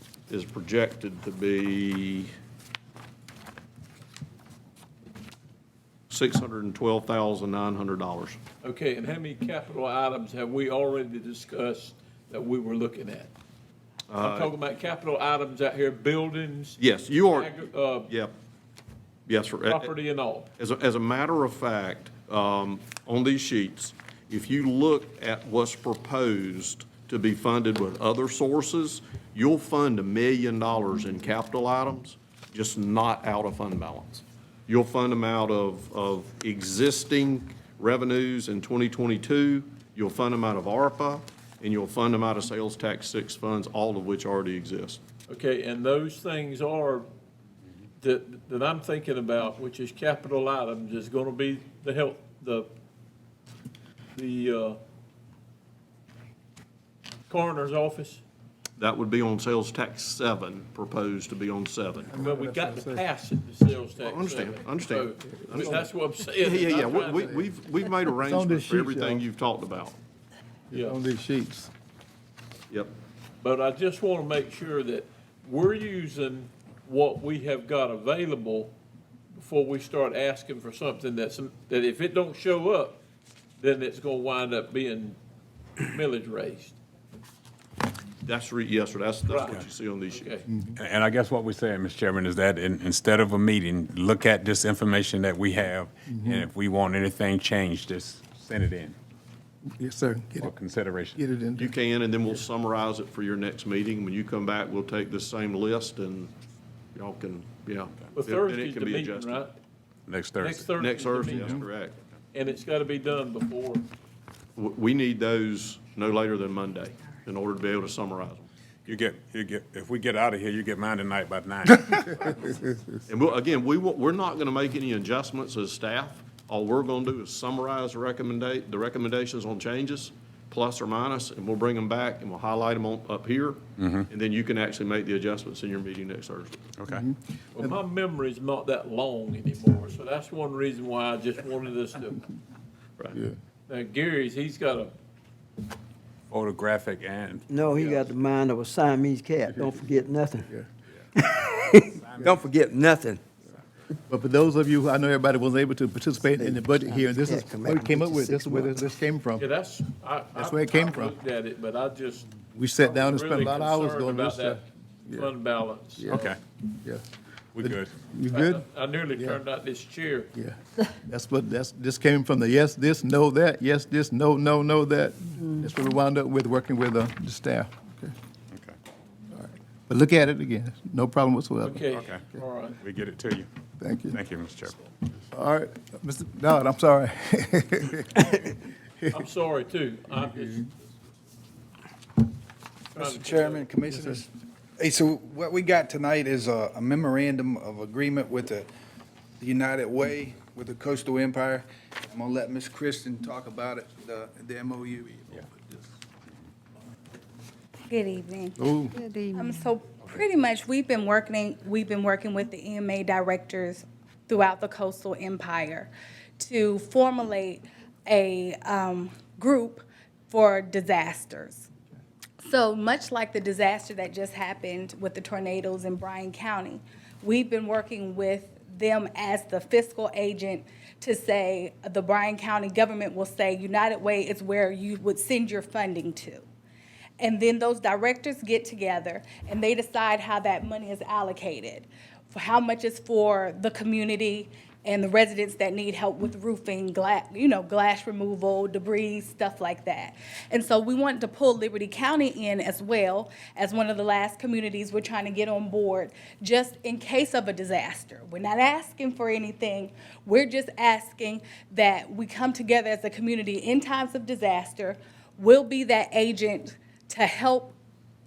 is projected to be $612,900. Okay, and how many capital items have we already discussed that we were looking at? I'm Uh, talking about capital items out here, buildings, Yes, you are, agri- uh, yep, yes, sir. property and all. As, a- as a matter of fact, um, on these sheets, if you look at what's proposed to be funded with other sources, you'll fund a million dollars in capital items, just not out of fund balance. You'll fund them out of, of existing revenues in 2022, you'll fund them out of ARPA, and you'll fund them out of sales tax six funds, all of which already exist. Okay, and those things are, that, that I'm thinking about, which is capital items, is gonna be the health, the, the, uh, coroner's office, That would be on sales tax seven, proposed to be on seven. but we got to pass it, the sales tax. I understand, levy. I understand. So, I understand. That's what I'm Yeah, saying. yeah, yeah, I'm We- trying we, to- we've, we've made arrangements this for sheet, everything y'all. you've talked about. Yeah. on these sheets. Yep. But I just want to make sure that we're using what we have got available before we start asking for something that's, that if it don't show up, then it's going to wind up being millage raised. That's re, yes, sir, that's, that's what Right. you see on these sheets. Okay, Mm. And I guess what we're saying, Mr. Chairman, is that in, instead of a meeting, look at this information that we have, Mm-hmm. and if we want anything changed, just send it in Yes, sir. Get for it, consideration. get it in. You can, and then we'll summarize it for your next meeting. When you come back, we'll take this same list and y'all can, yeah. But Then- then it Thursday's can the be meeting, adjusted. right? Next Next Thursday. Thursday's Next the Thursday, that's meeting, correct. and it's got to be done before, We, we need those no later than Monday in order to be able to summarize them. You get, you get, if we get out of here, you get mine tonight by nine. And we'll, again, we, won't- we're not gonna make any adjustments as staff. All we're gonna do is summarize the recommendate, the recommendations on changes, plus or minus, and we'll bring them back and we'll highlight them on, up here. And then you can actually make the adjustments in your meeting next Thursday. Okay. well, my memory's not that long anymore, so that's one reason why I just wanted us to. Yeah. Now Gary's, he's got a, Photographic and No, he got the mind of a Siamese cat. Don't forget nothing. Don't forget nothing. But for those of you, I know everybody wasn't able to participate in the budget here, and this is Yeah, come what we back came with up you with, this six is where this months. this came from. yeah, that's, I. That's where it came from. I looked at it, but I just. We sat down and spent really a lot of hours concerned doing about this stuff. that Fund balance. so- Okay, Yeah, we good. you I- good? I nearly Yeah. turned out this chair. Yeah, that's what, that's, this came from the yes, this, no, that, yes, this, no, no, no, that. Mm-hmm. That's what we wound up with, working with uh, the staff. Okay. Okay, But look at it again, no problem whatsoever. Okay, Okay. all right. we get it to you. Thank you. Thank you, Mr. Chairman. All right, Mr. Dodd, I'm sorry. I'm sorry too. I'm just. trying to- Mr. Chairman, Commissioners. Hey, so what we got tonight is a a memorandum of agreement with the the United Way, with the Coastal Empire. I'm gonna let Ms. Kristen talk about it, the, the MOU. Good evening. Ooh. Good evening. So pretty much, we've been working, we've been working with the EMA directors throughout the coastal empire to formulate a um, group for disasters. So much like the disaster that just happened with the tornadoes in Bryan County, we've been working with them as the fiscal agent to say, the Bryan County government will say, United Way is where you would send your funding to. And then those directors get together and they decide how that money is allocated. For how much is for the community and the residents that need help with roofing, gla, you know, glass removal, debris, stuff like that. And so we want to pull Liberty County in as well as one of the last communities we're trying to get on board, just in case of a disaster. We're not asking for anything. We're just asking that we come together as a community in times of disaster. We'll be that agent to help